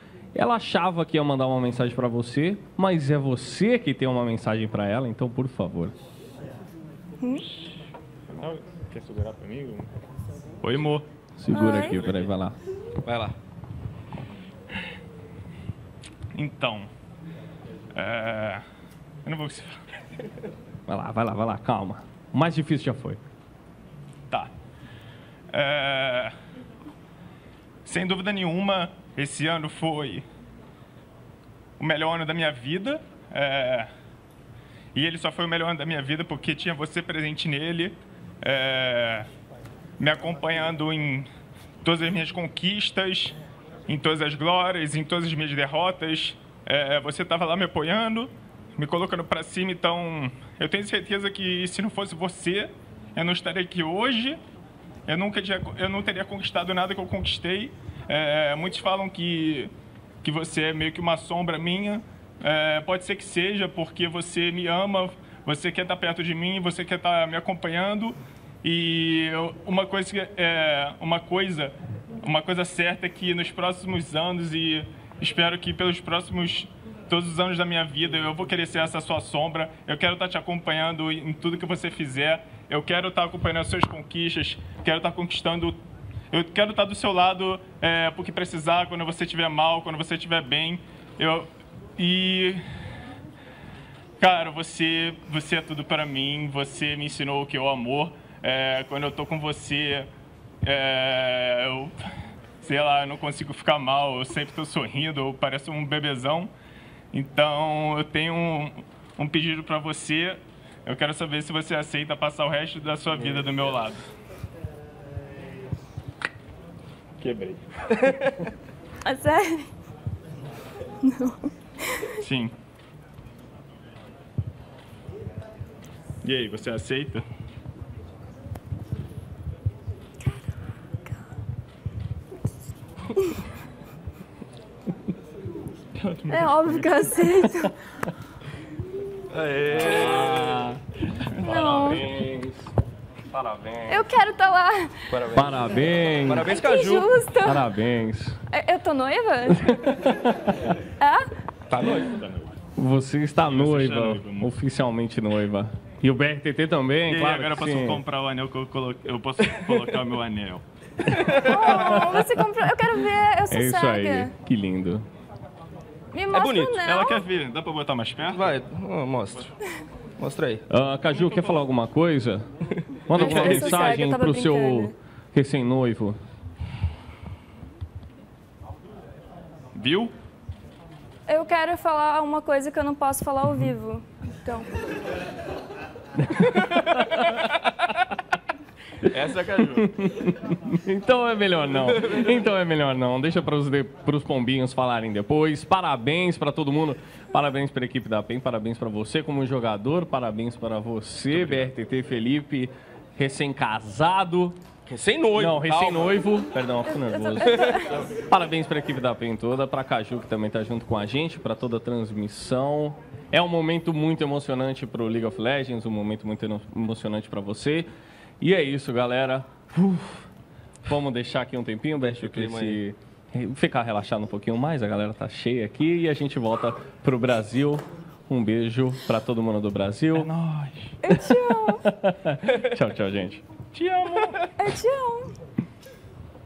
ela achava que ia mandar uma mensagem para você, mas é você que tem uma mensagem para ela, então por favor. Quer segurar mim? Oi, amor. Segura Oi. aqui, peraí, vai lá. Vai lá. Então. É... Eu não vou conseguir. Vai lá, vai lá, vai lá, calma. O mais difícil já foi. Tá. É... Sem dúvida nenhuma, esse ano foi o melhor ano da minha vida. É... E ele só foi o melhor ano da minha vida porque tinha você presente nele, é... me acompanhando em todas as minhas conquistas, em todas as glórias, em todas as minhas derrotas. É, Você estava lá me apoiando, me colocando para cima. Então, eu tenho certeza que se não fosse você, eu não estaria aqui hoje. Eu nunca tinha, eu não teria conquistado nada que eu conquistei. É, muitos falam que que você é meio que uma sombra minha. É, pode ser que seja, porque você me ama, você quer estar perto de mim, você quer estar me acompanhando. E eu- uma coisa, é, uma coisa, uma coisa certa é que nos próximos anos e espero que pelos próximos todos os anos da minha vida eu vou querer ser essa sua sombra. Eu quero estar te acompanhando em tudo que você fizer. Eu quero estar acompanhando as suas conquistas. Quero estar conquistando eu quero estar do seu lado é, porque precisar, quando você estiver mal, quando você estiver bem. Eu, e. Cara, você, você é tudo para mim. Você me ensinou o que é o amor. É, quando eu tô com você, é, eu. Sei lá, eu não consigo ficar mal. Eu sempre tô sorrindo, eu pareço um bebezão. Então, eu tenho um, um pedido para você. Eu quero saber se você aceita passar o resto da sua vida do meu lado. Quebrei. É sério? Sim. E aí, você aceita? É óbvio que eu aceito. Não. Parabéns. Parabéns. Eu quero estar lá. Parabéns. Parabéns, Que Caju. justo. Parabéns. Eu- Eu tô noiva? é? Tá noivo, tá. Você está Você noiva, noiva, oficialmente noiva. E o BRTT também, E claro agora eu posso sim. comprar o anel que eu coloquei. Eu posso colocar o meu anel. Oh, você comprou. Eu quero ver. Eu sou É isso cega. aí, que lindo. Me mostra bonito. o anel. Ela quer ver, dá pra botar mais perto? Vai, mostra. Mostra aí. Ah, Caju, quer falar alguma coisa? Manda alguma mensagem pro seu brincando. recém-noivo. Viu? Eu quero falar uma coisa que eu não posso falar ao vivo. Então. Essa é a Caju. Então é melhor não. Então é melhor não. Deixa para os, de, pros pombinhos falarem depois. Parabéns para todo mundo. Parabéns para a equipe da PEN. Parabéns para você como jogador. Parabéns para você, BRTT Felipe, recém-casado. Recém-noivo. Não, recém-noivo. Perdão, fico nervoso. Parabéns para a equipe da PEN toda, para a Caju que também está junto com a gente, para toda a transmissão. É um momento muito emocionante para o League of Legends, um momento muito emo- emocionante para você. E é isso, galera. Uf. Vamos deixar aqui um tempinho, Best, para clima se ficar relaxado um pouquinho mais. A galera tá cheia aqui e a gente volta pro Brasil. Um beijo para todo mundo do Brasil. Nós. Eu te amo. Tchau, tchau, gente. Te amo, Eu te amo.